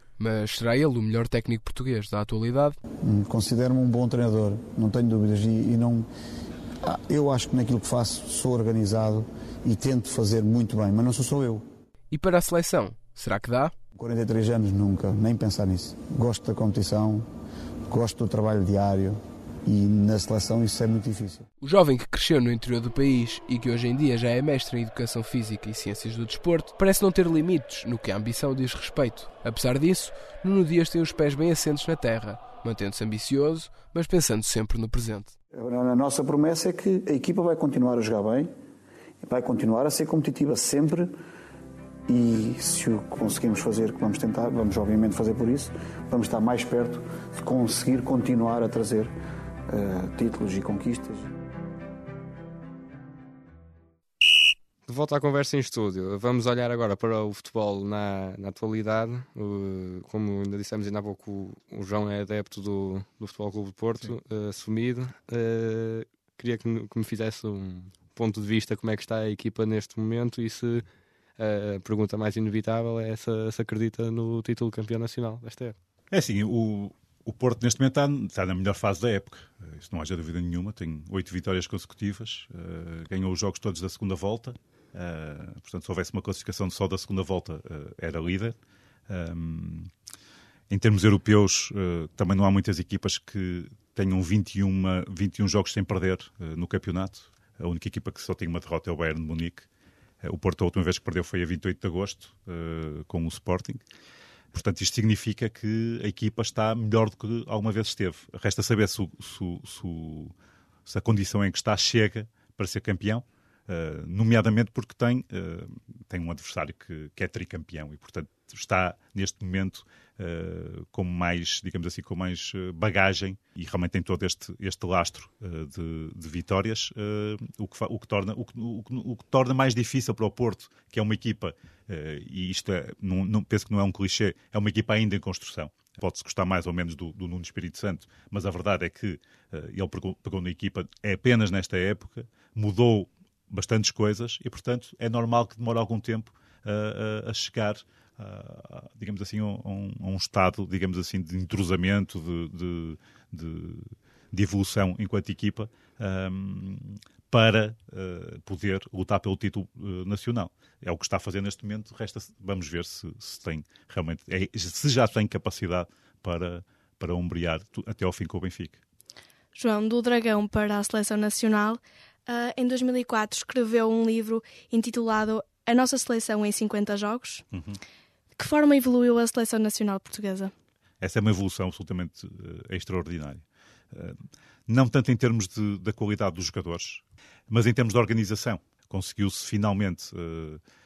Mas será ele o melhor técnico português da atualidade? Hum, considero-me um bom treinador, não tenho dúvidas. E, e não, ah, eu acho que naquilo que faço sou organizado e tento fazer muito bem, mas não sou só eu. E para a seleção, será que dá? 43 anos nunca, nem pensar nisso. Gosto da competição, gosto do trabalho diário e na seleção isso é muito difícil. O jovem que cresceu no interior do país e que hoje em dia já é mestre em Educação Física e Ciências do Desporto parece não ter limites no que a ambição diz respeito. Apesar disso, Nuno Dias tem os pés bem assentos na terra, mantendo-se ambicioso, mas pensando sempre no presente. A nossa promessa é que a equipa vai continuar a jogar bem, vai continuar a ser competitiva sempre e se o conseguimos fazer, que vamos tentar, vamos obviamente fazer por isso, vamos estar mais perto de conseguir continuar a trazer uh, títulos e conquistas. De volta à conversa em estúdio, vamos olhar agora para o futebol na, na atualidade. Uh, como ainda dissemos ainda há pouco, o, João é adepto do, do Futebol Clube de Porto, uh, assumido. queria que, que me fizesse um ponto de vista como é que está a equipa neste momento e se a pergunta mais inevitável é se, se acredita no título campeão nacional desta época. É assim, o, o Porto neste momento está, está, na melhor fase da época, isso não haja dúvida nenhuma, tem oito vitórias consecutivas, uh, ganhou os jogos todos da segunda volta, uh, portanto se houvesse uma classificação só da segunda volta uh, era líder. Um, em termos europeus, também não há muitas equipas que tenham 21, 21 jogos sem perder no campeonato. A única equipa que só tem uma derrota é o Bayern de Munique. O Porto, a última vez que perdeu foi a 28 de agosto, uh, com o Sporting. Portanto, isto significa que a equipa está melhor do que alguma vez esteve. Resta saber se, se, se, se a condição em que está chega para ser campeão, uh, nomeadamente porque tem, tem um adversário que, que é tricampeão e, portanto, está neste momento uh, com mais, digamos assim, com mais eh, bagagem e realmente tem todo este, este lastro uh, de, de, vitórias, uh, o, que, o, que torna, o, que, o, que, torna mais difícil para o Porto, que é uma equipa, e isto é, não, não, penso que não é um clichê, é uma equipa ainda em construção. Pode-se gostar mais ou menos do, do Nuno Espírito Santo, mas a verdade é que ele pegou, pegou na equipa é apenas nesta época, mudou bastantes coisas e, portanto, é normal que demore algum tempo a, a chegar digamos assim, a um, a um, estado, digamos assim, de entrosamento, de, de, de, de evolução enquanto equipa um, para uh, poder lutar pelo título uh, nacional. É o que está a fazer neste momento. Resta vamos ver se, se tem realmente é, se já tem capacidade para para ombrear até ao fim com o Benfica. João, do Dragão para a Seleção Nacional, uh, em 2004 escreveu um livro intitulado A Nossa Seleção em 50 Jogos. Uhum. Que forma evoluiu a Seleção Nacional Portuguesa? Essa é uma evolução absolutamente uh, extraordinária. Uh, não tanto em termos de, da qualidade dos jogadores, mas em termos de organização. Conseguiu-se finalmente